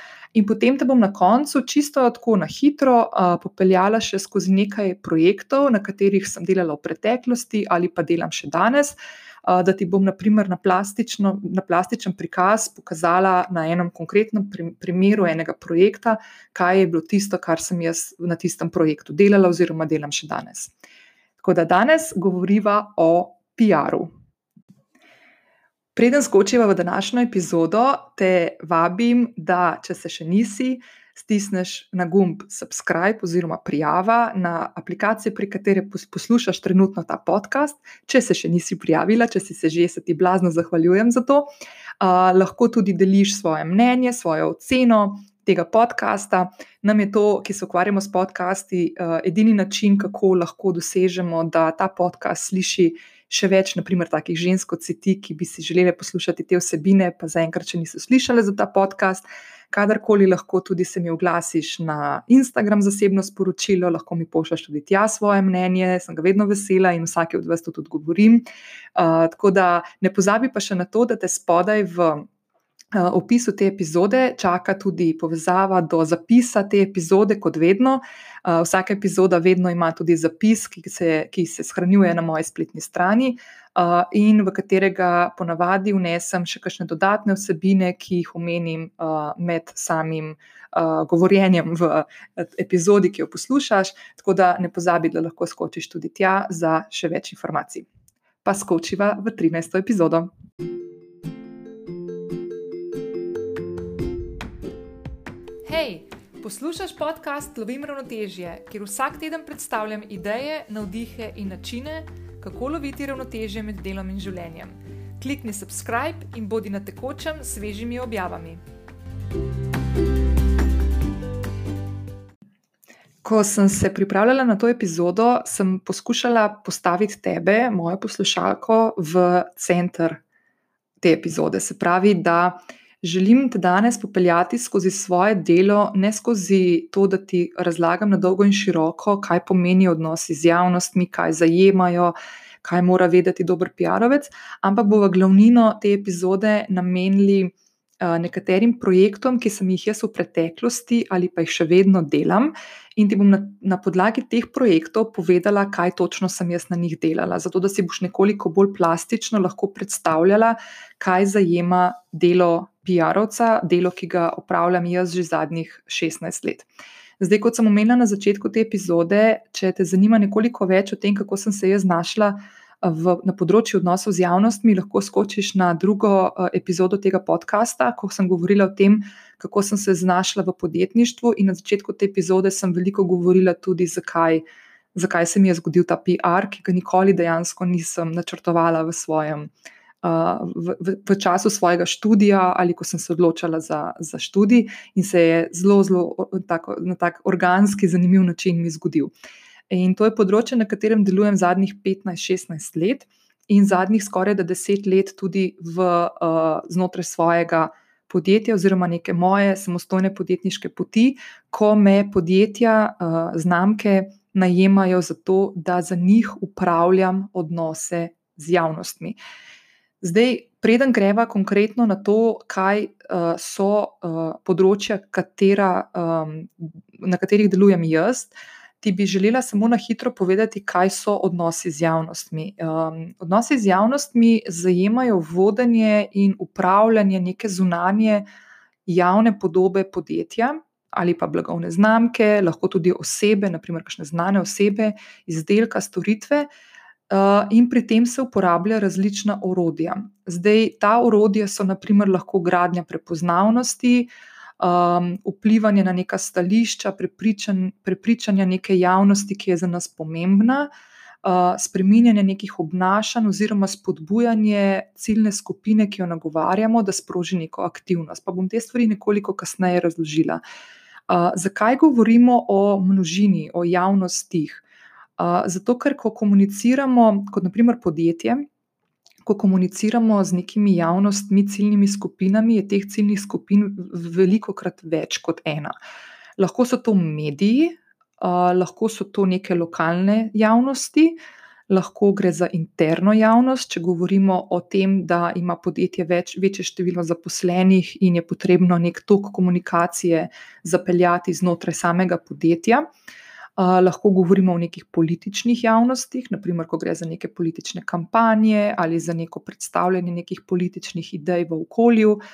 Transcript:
In potem te bom na koncu, čisto tako na hitro, uh, popeljala še skozi nekaj projektov, na katerih sem delala v preteklosti ali pa delam še danes, uh, da ti bom naprimer, na, na plastičen prikaz pokazala na enem konkretnem primeru enega projekta, kaj je bilo tisto, kar sem jaz na tistem projektu delala, oziroma delam še danes. Tako da danes govoriva o PR-u. Preden skočiva v današnjo epizodo, te vabim, da če se še nisi, stisneš na gumb subscribe oziroma prijava na aplikacijo, pri kateri poslušaš trenutno ta podcast. Če se še nisi prijavila, če si se že, se ti blazno zahvaljujem za to. Uh, lahko tudi deliš svoje mnenje, svojo oceno. Tega podcasta. Nam je to, ki se ukvarjamo s podcasti, edini način, kako lahko dosežemo, da ta podcast sliši še več, naprimer, takih žensk kot si ti, ki bi si želeli poslušati te vsebine, pa zaenkrat še niso slišali za ta podcast kadarkoli lahko tudi se mi oglasiš na Instagram zasebno sporočilo, lahko mi pošljaš tudi tja svoje mnenje, sem ga vedno vesela in vsake od vas to tudi govorim. Uh, tako da ne pozabi pa še na to, da te spodaj v opisu te epizode čaka tudi povezava do zapisa te epizode, kot vedno. Vsaka epizoda vedno ima tudi zapis, ki se, ki se shranjuje na moji spletni strani. Uh, in v katerega ponavadi vnesem še kakšne dodatne vsebine, ki jih omenim med samim govorjenjem v epizodi, ki jo poslušaš. Tako da ne pozabi, da lahko skočiš tudi tja za še več informacij. Pa skočiva v 13. epizodo. Hej, poslušaj podcast Lovim ravnotežje, kjer vsak teden predstavljam ideje, navdihe in načine, kako loviti ravnotežje med delom in življenjem. Klikni subscribe in bodi na tekočem s svežimi objavami. Ko sem se pripravljala na to epizodo, sem poskušala postaviti tebe, mojo poslušalko, v center te epizode. Se pravi, da želim te danes popeljati skozi svoje delo, ne skozi to, da ti razlagam na dolgo in široko, kaj pomenijo odnosi z javnostmi, kaj zajemajo, kaj mora vedeti dober PR-ovec, ampak bomo glavnino te epizode namenili. Nekaterim projektom, ki sem jih jaz v preteklosti ali pa jih še vedno delam, in ti bom na, na podlagi teh projektov povedala, kaj točno sem jaz na njih delala, zato da si boš nekoliko bolj plastično lahko predstavljala, kaj zajema delo PR-ovca, delo, ki ga opravljam jaz že zadnjih 16 let. Zdaj, kot sem omenila na začetku te epizode, če te zanima nekoliko več o tem, kako sem se jaz znašla v, na področju odnosov z javnostmi, lahko skočiš na drugo epizodo tega podcasta, ko sem govorila o tem, kako sem se znašla v podjetništvu. In na začetku te epizode sem veliko govorila tudi, zakaj, zakaj se mi je zgodil ta PR, ki ga nikoli dejansko nisem načrtovala v svojem. V, v, v času svojega študija, ali ko sem se odločila za, za študij, in se je zelo, zelo tako, na tak organski, zanimiv način mi zgodil. In to je področje, na katerem delujem zadnjih 15-16 let, in zadnjih skoraj 10 let tudi v, uh, znotraj svojega podjetja, oziroma neke moje samostojne podjetniške poti, ko me podjetja, uh, znamke najemajo za to, da za njih upravljam odnose z javnostmi. Zdaj, preden greva konkretno na to, kaj uh, so uh, področja, katera, um, na katerih delujem jaz. Ti bi želela samo na hitro povedati, kaj so odnosi z javnostmi. Um, odnosi z javnostmi zajemajo vodenje in upravljanje neke zunanje javne podobe podjetja ali pa blagovne znamke, lahko tudi osebe, naprimer, kakšne znane osebe, izdelka, storitve. Uh, in pri tem se uporablja različna orodja. Zdaj, ta orodja so naprimer lahko gradnja prepoznavnosti, uh, um, vplivanje na neka stališča, prepričan, prepričanja neke javnosti, ki je za nas pomembna, uh, spreminjanje nekih obnašanj oziroma spodbujanje ciljne skupine, ki jo nagovarjamo, da sproži neko aktivnost. Pa bom te stvari nekoliko kasneje razložila. Uh, zakaj govorimo o množini, o javnostih? Uh, zato, ker ko komuniciramo, kot naprimer podjetje, ko komuniciramo z nekimi javnostmi, ciljnimi skupinami, je teh ciljnih skupin veliko krat več kot ena. Lahko so to mediji, lahko so to neke lokalne javnosti, lahko gre za interno javnost, če govorimo o tem, da ima podjetje več, večje število zaposlenih in je potrebno nek tok komunikacije zapeljati znotraj samega podjetja. Uh, lahko govorimo o nekih političnih javnostih, naprimer, ko gre za neke politične kampanje ali za neko predstavljanje nekih političnih idej v okolju.